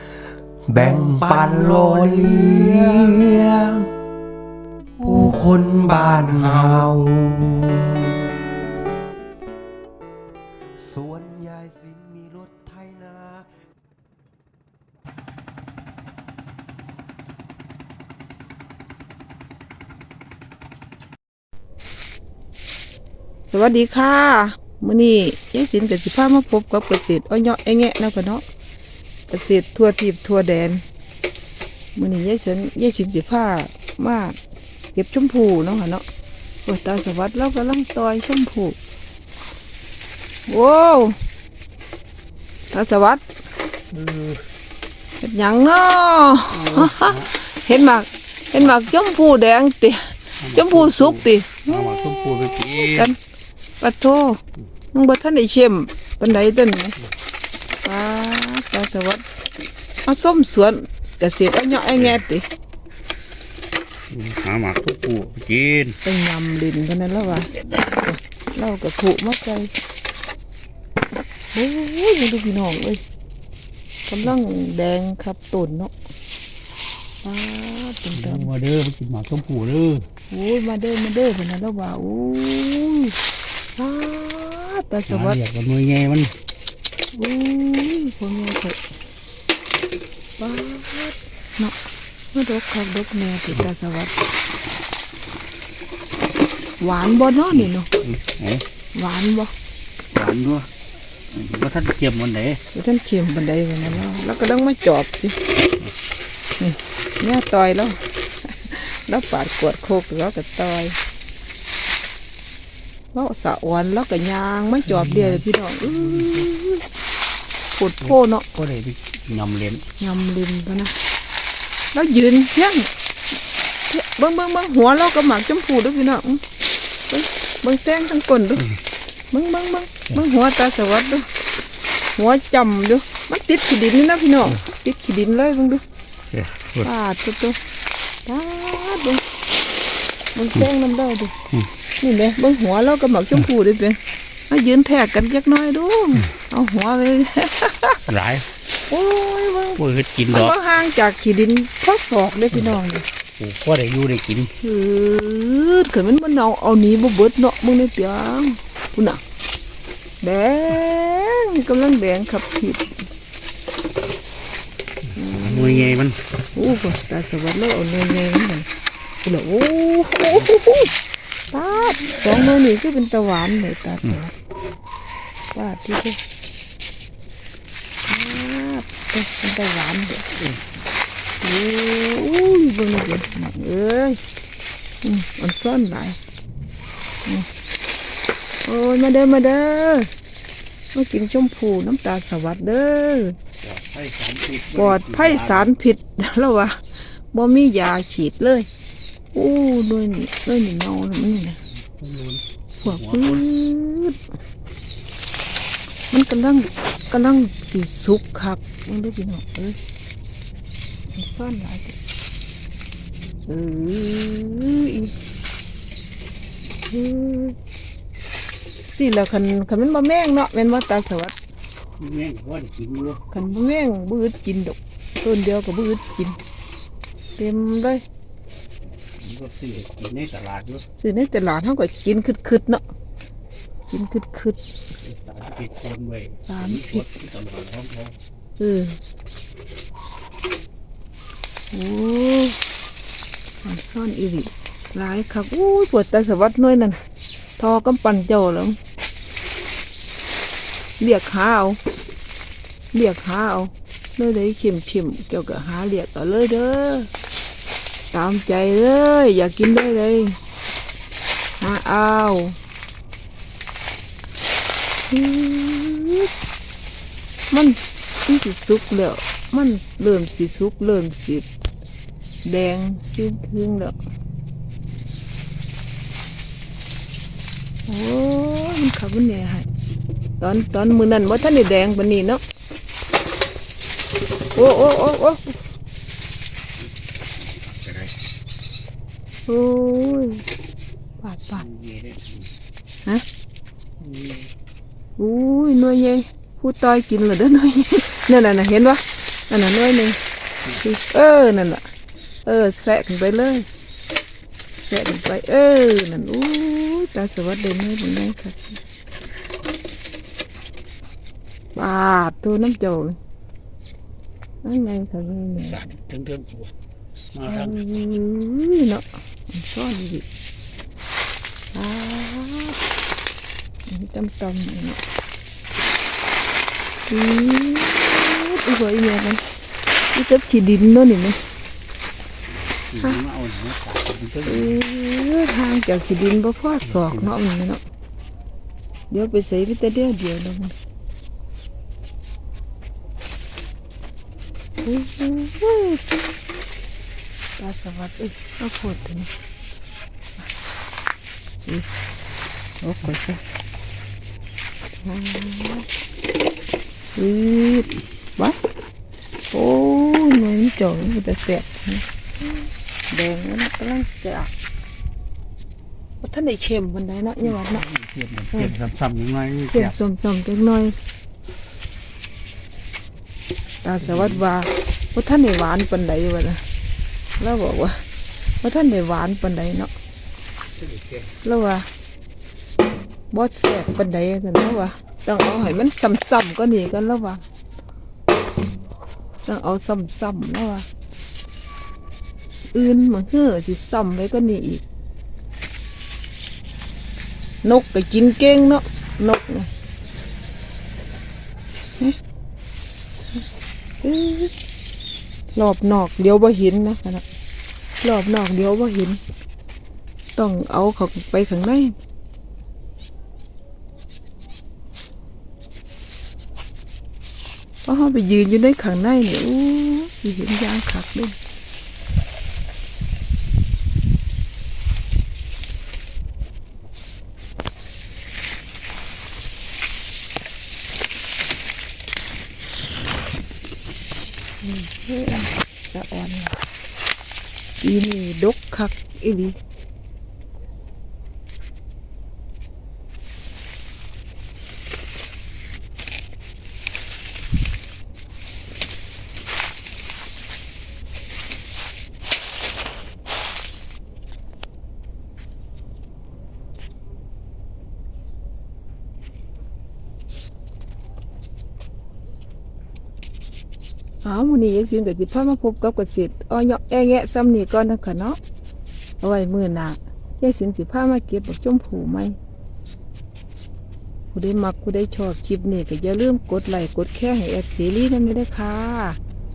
แบ่งปันโลยเลี้ยง ผู้คนบ้านเฮา สวัสดีค่ะมื้อนี้ยายสินกับสิพามาพบกับเกษตรอ้อยเนาะไอ้แงะเนาะกันเนาะเกษตรทั่วทิพย์ทั่วแดนมื้อนี้ยายสินยายสินสิพามาเก็บชมพูเนาะค่ะเนาะโอ้ยตาสวัสดิ์เรากำลังตอยชมพูโว้วตาสวัสดิ์เห็ดหยังเนาะเห็นหมากเห็นหมากชมพูแดงติชมพูสุกติเอามาต้มปูไปกินกัน ปัดโทมึงบ่ทันได้เชื่อมปันไดต้นนี่ป้าปลาสวัสดิ์มาส้มสวนเกษตรเอาเนาะไอ้แงติหาหมากต้มปูไปกินไปยำลินกันนั้นแล้วว่ะเราก็ถูกมาใจโอ้ยมาดูพี่น้องเอ้ยกำลังแดงครับต้นเนาะป้าเป็นตามาเด้อไปกินหมากต้มปูเด้อโอ้ยมาเด้อมาเด้อเป็นนั้นแล้วว่าโอ้ย ป้าตาสหาวัสดิ์เรียกกันหน่วยไงมันโอ้ยพ่อแม่เถอะป้าดเนาะมาดกคักดกแม่ติดตาสวัสดิ์หวานบ่เนาะนี่เนาะโอ้หวานบ่หวานด้วยว่าท่านเก็บมันไหนเดี๋ยวท่านเข็มบันไดวันนั้นแล้วแล้วก็ต้องมาจอบสินี่เนี่ยต่อยแล้ว แล้วปาดกวดโคกแล้วก็ต่อย แล้วสะอวนแล้วก็ยางไม่จอบเดียวเลยพี่น้องอื้อปวดโพเนาะก็เลยไปยำเลี้ยนยำลิมปะนะแล้วยืนยังเบิ้งเบิ้งเบิ้งหัวเราก็หมักจมพูด้วยพี่น้องอื้อเบิ้งเบิ้งแซงทั้งก้นด้วยเบิ้งเบิ้งเบิ้งเบิ้งหัวตาสวัสดิ์ด้วยหัวจำด้วยมันติดขี้ดินนี่นะพี่น้องติดขี้ดินเลยเบิ้งดูเอ้ยปาดตัวตัวปาดเบิ้ง เบิ้งแซงน้ำได้ดินี่แหละเบิ้งหัวเราก็หมักจมพูด้วยเป็นมายืนแทกกันจักหน้อยดูเอาหัวไปหลายโอ้ยเบิ้งปูเฮ็ดกินมันดอกก็ห่างจากขีดินพอศอกได้พี่น้องเลยปูก็ได้อยู่ได้กินฮืดเกิดมันมันเอาเอาหนี้บ่เบิดเนาะมึงในเปียงพุ่นน่ะแดงกำลังแดงขับขีดหน่วยไงมันโอ้โหตาสวัสดิ์แล้วเอาเนื้อแงมัน โอ้โหตาดสองเนื้อนี่คือเป็นตะหวานเลยตาดตาดที่คือตาดเป็นตะหวานเด้อโอ้ยบนี่เบิ่งเอ้ยอันซ่อนหลโอ้ยมาเด้อมาเด้อมากินชมพูน้ำตาสวัสดเด้อปลอดภัยสารผิดแล้ววะบ่มียาฉีดเลย โอ้ด้วยนี่ด้วยนี่เน่าแล้วมันนี่นะพวกพืชมันกำลังกำลังสีสุกครับมันดูพี่น้องเอ้ยมันซ่อนหลายเด้อเอ้ยเอ้ยสิแล้วคันคันมันบ่แม่งเนาะแม่นบ่ตาสวัสดแม่งก็ได้กินอยู่คันบ่แม่งบ่อึดกินดอกต้นเดียวก็บ่อึดกิน เต็มเลย มันก็ซื้อกินในตลาดอยู่ซื้อในตลาดเฮาก็กินคึดๆเนาะกินคึดสารพิษเต็มไว้สารพิษตลาดของเขาๆเออโอ้มันซ่อนอีหลีหลายคักอู้ยปวดตาสวัสดหน่วยนั่นทอกำปั้นเจ้าแล้วเรียกหาเอาเรียกหาเอาเลยได้เข็มเข็มๆเกี่ยวกับหาเรียกเอาเลยเด้อ ตามใจเลย อยากกินได้เลยหาเอาอมันมันสิสุกแล้ว มันเริ่มสิสุกเริ่มสิ แดงชื้นคืนแล้ว โอ้ยมันขับมันเนี่ยให้ตอนตอนมือนั้นว่าท่านได้แดงปนนี้เนาะ โอ้โอ้โอ้โอ้ จะได้ โอ้ยปาดปาดเย่ได้ฮะอุ้ยหน่วยใหญ่ผู้ต้อยกินเหรอเด้อหน่วยใหญ่นั่นน่ะน่ะเห็นปะนั่นน่ะหน่วยหนึ่งเออนั่นน่ะเออแสะขึ้นไปเลยแสะขึ้นไป เออนั่นอู้ยตาสวัสดีนี่เป็นไงครับบาดตัวน้ำโจยนั่นไงครับนี่ไงสัตว์เทิงๆตัวมาอืทางมเนาะมัน ซ่อนอยู่อ่าอันนี้ตำตำๆเนี่ยอืมอีกว่าอีเนี่ยมันอีเจ็บขี้ดินเนาะนี่มั้ยมาเอาหนังสัตว์เทิงเออทางจากขี้ดินบ่พอศอกเนาะมันเนาะเดี๋ยวไปใส่ไปแต่เดียวเดียวแล้วมันโอ้โหตาสวัสดิ์เอ้ย เอาโพดเถอะนะโอ้กดซะอืดวะโอ้ยหนุ่มจ่องมันจะแสบนะแดงแล้วน เค็มวันใดเนาะยังหวัดเนาะๆเทียมเทียมซ้ำๆยังไงเค็มแซ่บอยตาสวัสดิ์ว่าว่าท่านได้หวานปันใดวะนะแล้วบอกว่าว่าท่านได้หวานปันใดเนาะแล้วว่าบอสแสบปันใดกันแล้วว่าต้องเอาให้มันซ้ำๆก็หนีกันแล้วว่าต้องเอาซ้ำๆแล้วว่าอื่นมันเหือสิซ้ำไปก็หนีอีก นกก็กินเก่งเนาะนกเนี่ยเอ๊ะเอ๊ะ รอบนอกเดี๋ยวบ่เห็นนะนะรอบนอกเดี๋ยวบ่เห็น ต้องเอาเขาไปข้างในเพราะเขาไปยืนอยู่ในข้างในเนี่ยโอ้สิเห็นยางคักเด้วยสะออน ปีนี้ดกคักอีดี อาวันนี้ยายซินกับจิพามาพบกับกษตอ้อยเหยาะแอะแงะซ้ำนี่ก่อนนะคะเนาะเอาไว้มือหน้ายายสินสิพามาเก็บบักจมผูไหมผู้ใดมักผู้ใดชอบคลิปนี่ก็อย่าลืมกดไลค์กดแชร์ให้แอดซีรีส์นำด้วยค่ะ